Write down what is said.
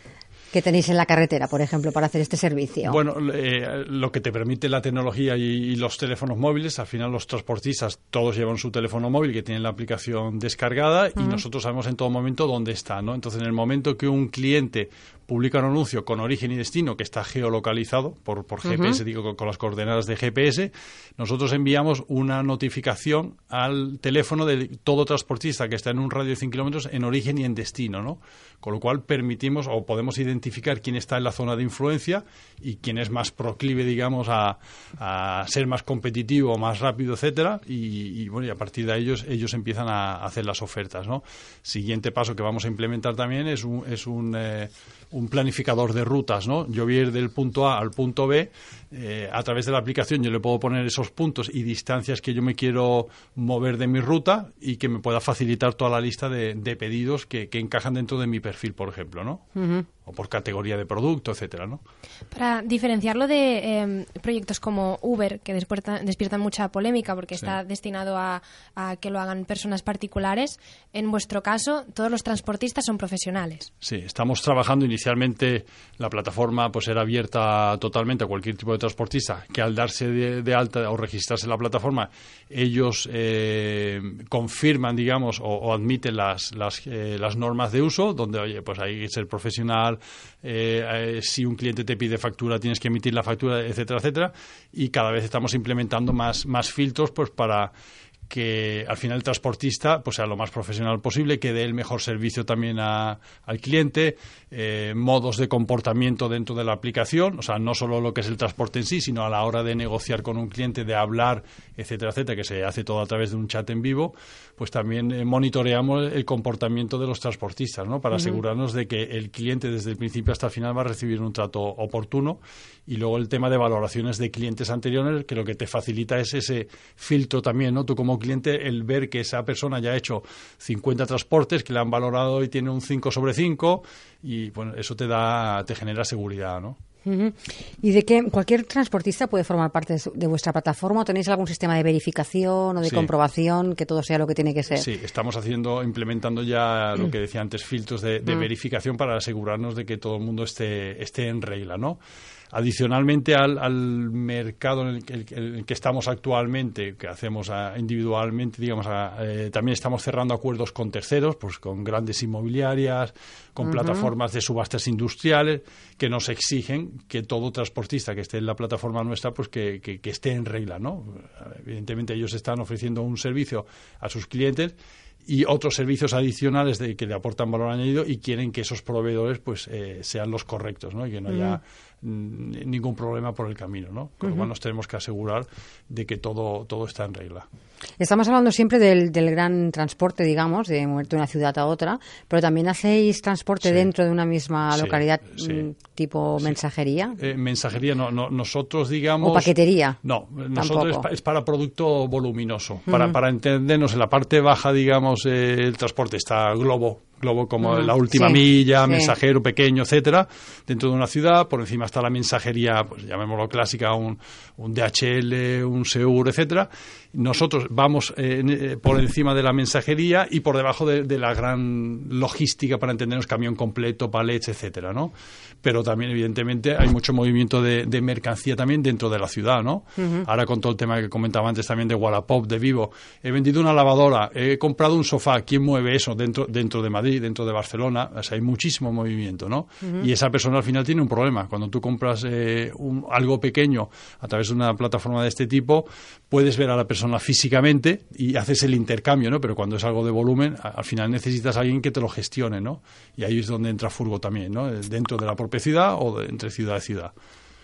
que tenéis en la carretera, por ejemplo, para hacer este servicio? Bueno, eh, lo que te permite la tecnología y, los teléfonos móviles, al final los transportistas todos llevan su teléfono móvil que tiene la aplicación descargada y nosotros sabemos en todo momento dónde está, ¿no? Entonces, en el momento que un cliente publica un anuncio con origen y destino que está geolocalizado por, por GPS, digo, con, las coordenadas de GPS, nosotros enviamos una notificación al teléfono de todo transportista que está en un radio de 100 kilómetros en origen y en destino, ¿no? Con lo cual permitimos o podemos identificar quién está en la zona de influencia y quién es más proclive, digamos, a, ser más competitivo, más rápido, etcétera, y, bueno, y a partir de ellos, ellos empiezan a hacer las ofertas, ¿no? Siguiente paso que vamos a implementar también es un, es un eh, un planificador de rutas, ¿no? Yo voy a ir del punto A al punto B, eh, a través de la aplicación yo le puedo poner esos puntos y distancias que yo me quiero mover de mi ruta y que me pueda facilitar toda la lista de, pedidos que, encajan dentro de mi perfil, por ejemplo, ¿no? O por categoría de producto, etcétera, ¿no? Para diferenciarlo de em, proyectos como Uber, que despiertan mucha polémica porque está destinado a, que lo hagan personas particulares, en vuestro caso, todos los transportistas son profesionales. Sí, estamos trabajando inicialmente, la plataforma pues era abierta totalmente a cualquier tipo de transportista que al darse de, alta o registrarse en la plataforma, ellos eh, confirman, digamos, o, admiten las, las, eh, las, normas de uso, donde, oye, pues hay que ser profesional, eh, si un cliente te pide factura, tienes que emitir la factura, etcétera, etcétera, y cada vez estamos implementando más, más filtros pues para que al final el transportista pues sea lo más profesional posible, que dé el mejor servicio también al cliente, eh, modos de comportamiento dentro de la aplicación, o sea, no solo lo que es el transporte en sí, sino a la hora de negociar con un cliente, de hablar, etcétera, etcétera, que se hace todo a través de un chat en vivo, pues también eh, monitoreamos el comportamiento de los transportistas, ¿no? Para asegurarnos de que el cliente desde el principio hasta el final va a recibir un trato oportuno y luego el tema de valoraciones de clientes anteriores, que lo que te facilita es ese filtro también, ¿no? Tú como cliente el ver que esa persona ya ha hecho 50 transportes, que le han valorado y tiene un 5 sobre 5 y bueno, eso te da, te genera seguridad, ¿no? ¿Y de qué cualquier transportista puede formar parte de, vuestra plataforma o tenéis algún sistema de verificación o de comprobación que todo sea lo que tiene que ser? Sí, estamos haciendo, implementando ya lo que decía antes, filtros de, verificación para asegurarnos de que todo el mundo esté, esté en regla, ¿no? Adicionalmente al, mercado en el, que, estamos actualmente, que hacemos individualmente, digamos, eh, también estamos cerrando acuerdos con terceros, pues con grandes inmobiliarias, con plataformas de subastas industriales, que nos exigen que todo transportista que esté en la plataforma nuestra, pues que, que esté en regla, ¿no? Evidentemente ellos están ofreciendo un servicio a sus clientes y otros servicios adicionales de, que le aportan valor añadido y quieren que esos proveedores pues eh, sean los correctos ¿no? y que no haya ningún problema por el camino ¿no? con lo cual nos tenemos que asegurar de que todo, todo está en regla. Estamos hablando siempre del, del gran transporte, digamos, de moverte de una ciudad a otra, pero también hacéis transporte dentro de una misma localidad mm, tipo mensajería. Eh, mensajería, no, no, nosotros digamos... O paquetería. No, nosotros es, para producto voluminoso. para, para entendernos, en la parte baja, digamos, eh, el transporte está globo, globo como la última milla, mensajero pequeño, etcétera, dentro de una ciudad. Por encima está la mensajería, pues llamémoslo clásica, un, un DHL, un Seur, etcétera. Nosotros vamos eh, eh, por encima de la mensajería y por debajo de, la gran logística para entendernos camión completo, palets, etcétera, ¿no? Pero también, evidentemente, hay mucho movimiento de, mercancía también dentro de la ciudad, ¿no? Ahora con todo el tema que comentaba antes también de Wallapop, de Vivo, he vendido una lavadora, he comprado un sofá, ¿quién mueve eso dentro, dentro de Madrid, dentro de Barcelona? O sea, hay muchísimo movimiento, ¿no? Y esa persona al final tiene un problema. Cuando tú compras eh, algo pequeño a través de una plataforma de este tipo, puedes ver a la persona físicamente y haces el intercambio, ¿no? Pero cuando es algo de volumen, al final necesitas alguien que te lo gestione, ¿no? Y ahí es donde entra Furgo también, ¿no? Dentro de la propia ciudad o entre ciudad y ciudad.